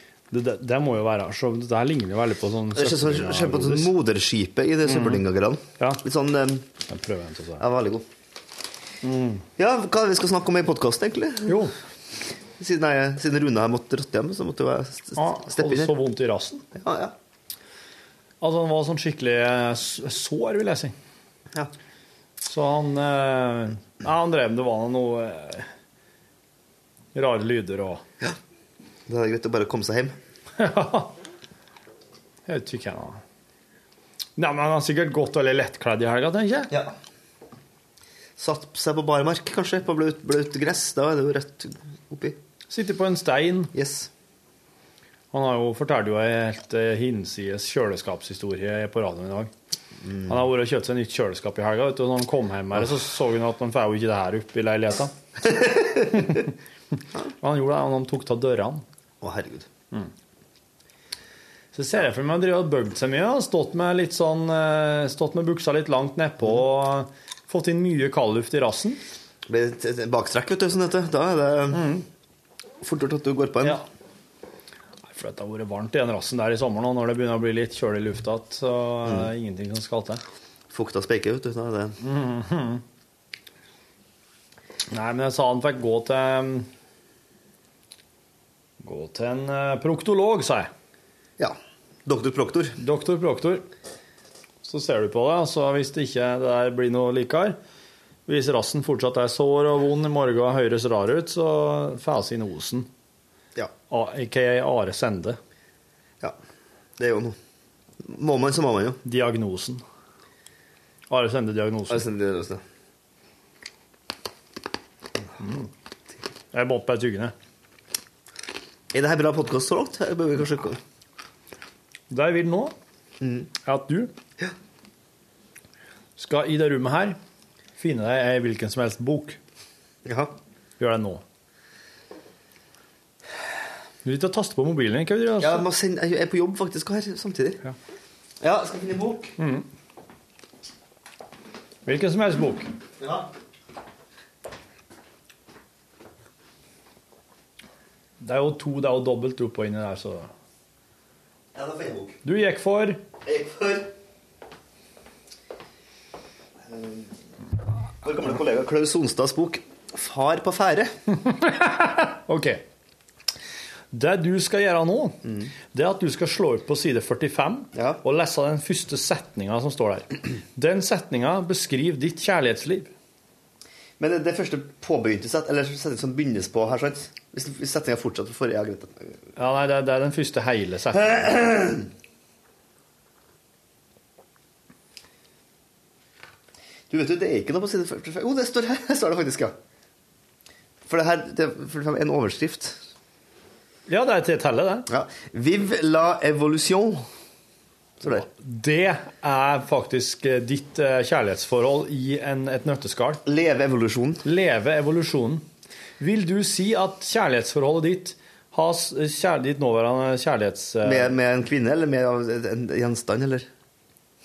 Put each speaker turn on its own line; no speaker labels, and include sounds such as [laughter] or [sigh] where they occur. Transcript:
det, det, det må jo være så Dette her ligner jo veldig på sånn
Det er ikke sånn,
søppeldynga-
ser på et sånt moderskipet i det søppeldynga-greiene.
mm. Ja.
Litt sånn eh,
Jeg prøver en til å si.
Ja, veldig god.
Mm.
Ja, hva er det vi skal snakke om i podkasten, egentlig?
Jo.
Siden, jeg, siden Rune har måttet dratt hjem, så måtte jo jeg st- st-
Ah,
steppe
og
inn.
så
her.
vondt i rassen.
Ja, ja.
Altså, han var sånn skikkelig eh, s- sår, vil jeg si.
Ja.
Så han eh, Ja, han drev Det var noe eh, rare lyder og [laughs]
Det er greit å bare komme seg hjem.
Jeg vet ikke hva. Nei, men han har sikkert gått veldig lettkledd i helga, tenker jeg.
Ja. Satt seg på barmark, kanskje, på blaut, blaut gress. Da er det jo rett oppi.
Sitter på en stein.
Yes.
Han har jo fortalt jo en helt eh, hinsides kjøleskapshistorie på radioen i dag. Han har vært og kjøpt seg nytt kjøleskap i helga, vet du, og når han kom hjem her, så så han at han får jo ikke det her opp i leiligheten. Og han gjorde det, og han tok av dørene.
Å, herregud.
Så ser jeg for meg han driver og bøgd seg mye, og stått med litt sånn, eh, stått med buksa litt langt nedpå, og fått inn mye kaldluft i rassen.
Det blir et- et bakstrekk, vet du, som det heter. Da er det fort gjort at du går på en.
Ja. Nei, For det har vært varmt i den rassen der i sommer nå, når det begynner å bli litt kjølig i lufta, så er det ingenting som skal til.
Fukta speike, vet du. Da er
Mm.
det
Nei, men jeg sa han fikk gå til um, Gå til en eh, proktolog, sa jeg.
Ja. Doktor Proktor.
Doktor Proktor. Så ser du på det, og så hvis det ikke det der blir noe likere Hvis rassen fortsatt er sår og vond i morgen og høres rar ut, så fes inn osen.
Ja.
A- AKA Are Sende.
ja. Det er jo noe. Må man, så må man jo.
Diagnosen. Are
Ja,
Sende-diagnosen.
sånn det er også.
Jeg måtte bare tygge ned.
Er det her bra podkast så langt? Jeg bør vi kanskje...
Der vil nå. at du skal i det rummet her finne deg ei hvilken som helst bok.
Ja.
Gjør det nå. Du sitter og taster på mobilen. din, Hva er det du gjør?
Ja, jeg, må sende, jeg er på jobb faktisk her samtidig.
Ja.
Ja, jeg skal finne bok.
Hvilken som helst bok.
Ja.
Det er jo to, det er jo dobbelt opp og inni der, så
ja, da får jeg bok.
Du gikk for
Jeg gikk for eh, Vår gamle kollega Klaus Onstads bok 'Far på ferde'.
OK. Det du skal gjøre nå, det er at du skal slå opp på side 45
Ja.
og lese den første setninga som står der. Den setninga beskriver ditt kjærlighetsliv.
Men det, det første påbegynte set, eller setning som begynnes på her, sant? Hvis, hvis setninga fortsetter på forrige jeg har glemt det.
Ja, nei, det er, det er den første hele setninga.
Du vet jo, det er ikke noe på side 45 Jo, det står her! [laughs] Her står det faktisk, ja. For det her det er 45 en overskrift.
Ja, det er til tellet, det.
Ja. Vive la evolution. Står der.
Det er faktisk eh, ditt eh, kjærlighetsforhold i en, et nøtteskall.
Leve evolusjonen.
Leve evolusjonen. Vil du si at kjærlighetsforholdet ditt har s- kjær, ditt nåværende kjærlighets... eh,
Med, med en kvinne eller med en gjenstand, eller?